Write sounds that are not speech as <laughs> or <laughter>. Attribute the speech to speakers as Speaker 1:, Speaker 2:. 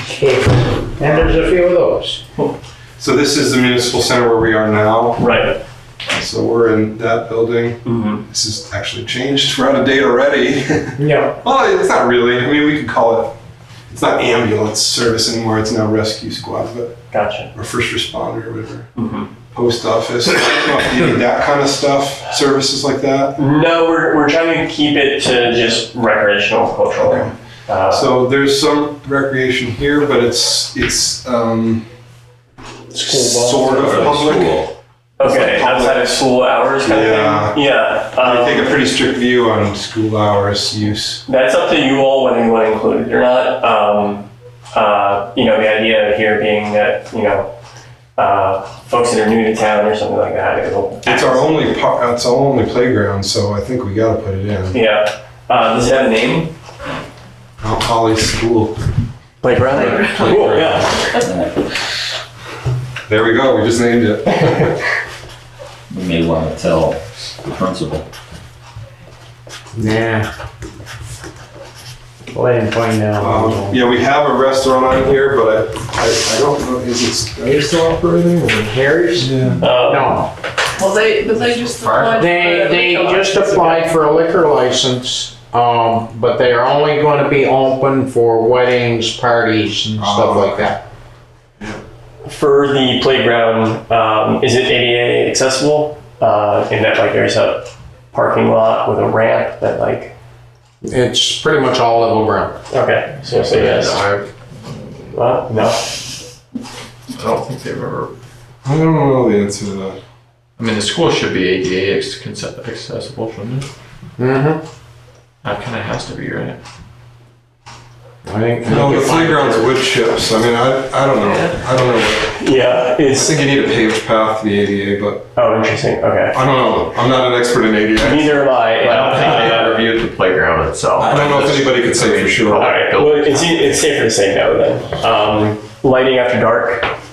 Speaker 1: And there's a few of those.
Speaker 2: So this is the municipal center where we are now.
Speaker 3: Right.
Speaker 2: So we're in that building.
Speaker 3: Mm-hmm.
Speaker 2: This is actually changed. We're out of date already. <laughs>
Speaker 1: No,
Speaker 2: well, it's not really. I mean, we could call it. It's not ambulance service anymore. It's now rescue squad, but
Speaker 3: Gotcha.
Speaker 2: or first responder, or whatever.
Speaker 3: Mhm.
Speaker 2: Post office, you know, if you need that kind of stuff. Services like that.
Speaker 3: No, we're, we're trying to keep it to just recreational cultural.
Speaker 2: Okay.
Speaker 3: Uh,
Speaker 2: So there's some recreation here, but it's it's um,
Speaker 1: school
Speaker 2: sort of public.
Speaker 3: okay,
Speaker 2: public-
Speaker 3: outside of school hours kind
Speaker 2: Yeah.
Speaker 3: of thing? Yeah.
Speaker 2: I
Speaker 3: Um,
Speaker 2: take a pretty strict view on school hours use.
Speaker 3: that's up to you all whether you want to include it or not. Um, uh, you know, the idea here being that, you know, uh, folks that are new to town or something like that. It'll
Speaker 2: It's our only par- it's our only playground, so I think we got to put it in.
Speaker 3: Yeah. Uh, does it have a name?
Speaker 2: Mount Holly School.
Speaker 3: Playground? Cool, yeah.
Speaker 2: There we go. We just named it.
Speaker 4: We may want to tell the principal.
Speaker 1: ball. Nah. Let him find
Speaker 2: Um,
Speaker 1: out.
Speaker 2: yeah, we have a restaurant on here, but I, I, I don't know. Is it are they still operating? Or?
Speaker 1: Harry's?
Speaker 2: Yeah.
Speaker 3: Uh,
Speaker 1: No,
Speaker 5: Well, they, but they just applied.
Speaker 1: they, they just applied for a liquor license, um, but they are only gonna be open for weddings, parties
Speaker 2: Oh.
Speaker 1: and stuff like that.
Speaker 3: For the playground, um, is it ADA accessible? Uh, in that like there's a parking lot with a ramp that like,
Speaker 1: It's pretty much all level ground.
Speaker 3: okay, so say yes.
Speaker 1: I-
Speaker 3: Well, no.
Speaker 6: I don't think they've ever.
Speaker 2: I don't know the answer to that.
Speaker 6: I mean, the school should be ADA ex- conce- accessible, shouldn't it?
Speaker 1: Mhm.
Speaker 6: That kind of has to be right.
Speaker 1: I think.
Speaker 2: No, the playground's wood chips. I mean, I, I don't know. I don't know. What,
Speaker 3: Yeah,
Speaker 2: I
Speaker 3: it's,
Speaker 2: think you need a paved path to the ADA, but
Speaker 3: oh, interesting, okay.
Speaker 2: I don't know. I'm not an expert in ADA.
Speaker 3: Neither am I.
Speaker 6: I don't think
Speaker 3: Uh,
Speaker 6: they have reviewed the playground itself.
Speaker 2: I don't know if anybody could say for sure.
Speaker 3: <laughs>
Speaker 6: All
Speaker 3: All
Speaker 6: right,
Speaker 3: right. Well, it's, it's safer to say no then. Um, lighting after dark?